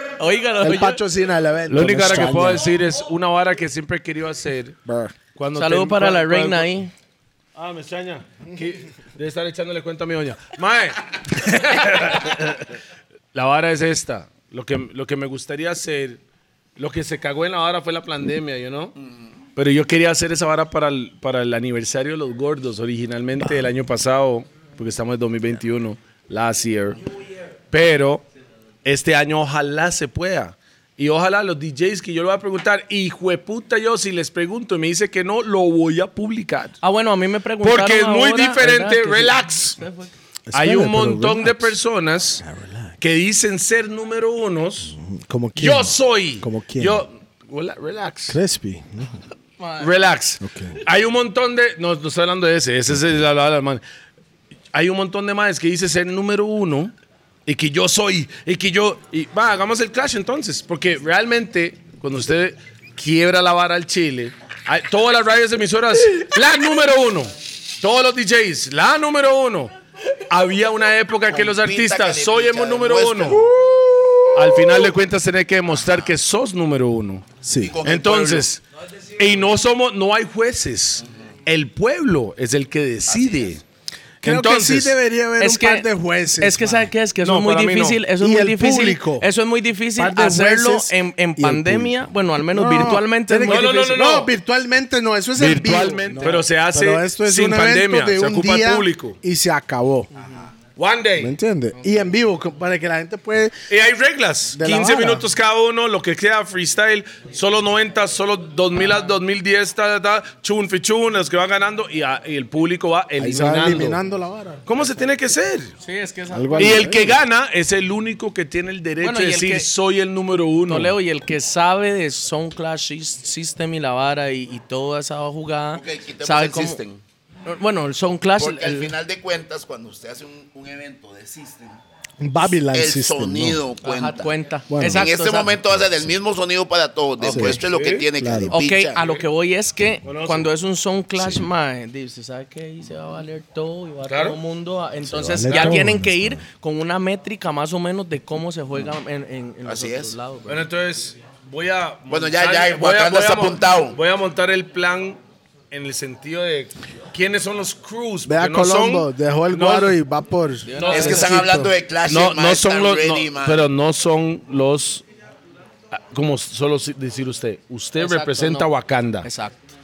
Oiga, Él patrocina el evento. Lo único no ahora que extraña. puedo decir es una vara que siempre he querido hacer. Brr. Cuando saludo ten- para la cuando- reina cuando- ahí. Ah, me extraña. Que- Debe estar echándole cuenta a mi doña. Mae. la vara es esta. Lo que, lo que me gustaría hacer, lo que se cagó en la vara fue la pandemia, you know? Pero yo quería hacer esa vara para el, para el aniversario de los gordos, originalmente el año pasado, porque estamos en 2021, last year. Pero este año ojalá se pueda. Y ojalá los DJs que yo le voy a preguntar, hijo de puta, yo si les pregunto y me dice que no, lo voy a publicar. Ah, bueno, a mí me preguntaron. Porque es muy ahora, diferente. ¿verdad? Que- Relax. Hay Espere, un pero montón de relax. personas que dicen ser número unos. Como quién? Yo soy. ¿Como quién? Yo. Hola, Relax. Crispy. Relax. Hay un montón de. No, no estoy hablando de ese. Ese es el hablaba del man. Hay un montón de más que dice ser número uno y que yo soy. Y que yo. Y va, hagamos el clash entonces. Porque realmente, cuando usted quiebra la vara al chile, hay- todas las radios emisoras, la número uno. Todos los DJs, la número uno. Había una época que los artistas, soy el número uno. Al final de cuentas, tenés que demostrar que sos número uno. Sí. Con el Entonces, y no somos, no hay jueces. El pueblo es el que decide. Creo que Entonces, sí debería haber un par de jueces. Es que, man. ¿sabe qué es? Que eso No, es muy para mí no. difícil. Eso es Y muy el difícil. público. Eso es muy difícil Par de hacerlo jueces en, en y el pandemia. público. Bueno, al menos No, virtualmente. es tiene muy que- No, no, difícil. no, no. virtualmente no, eso es en vivo. virtualmente, pero se hace Pero esto es sin un pandemia, evento de se un ocupa el día público. y se acabó. One day. ¿Me entiendes? Y en vivo, co- para que la gente puede. Y hay reglas. De la 15 vara. minutos cada uno, lo que sea, freestyle, solo 90, solo 2000 a 2010, ta, ta, ta, chun fi chun, los que van ganando y, a- y el público va Ahí se va eliminando. eliminando la vara. ¿Cómo se tiene que ser? Sí, es que es Algo Y así. el que gana es el único que tiene el derecho Bueno, de y el decir que- soy el número uno. Toledo y el que sabe de Sound Clash Sys- System y la vara y, y toda esa jugada, Ok, quitemos sabe el cómo. System. Bueno, el Sound Clash. Porque el- al final de cuentas, cuando usted hace un, un evento de System, Babylon el System, ¿no? sonido Ajá, cuenta. cuenta. Bueno. En en este exacto. momento va a ser el mismo sonido para todos. Después esto es lo que tiene claro. que Ok, picha. a lo que voy es que cuando es un Sound Clash, mae, di, usted sabe que ahí se va a valer todo y va todo el mundo. a- entonces valer ya todo, tienen que ¿no? ir con una métrica más o menos de cómo se juega en, en- en los Así otros es. lados. ¿verdad? Bueno, entonces voy a. Bueno, ya, montar- ya, voy a- Wakanda voy a está mon- apuntado. Voy a montar el plan en el sentido de quiénes son los crews. Ve a porque no son- Colombo, dejó el no- guaro y va por. es que están hablando de Clash. No, ma, no son están los. ready, no, ma. pero no son los. ah, Como solo si- decir usted, usted Exacto, representa no. Wakanda. Exacto.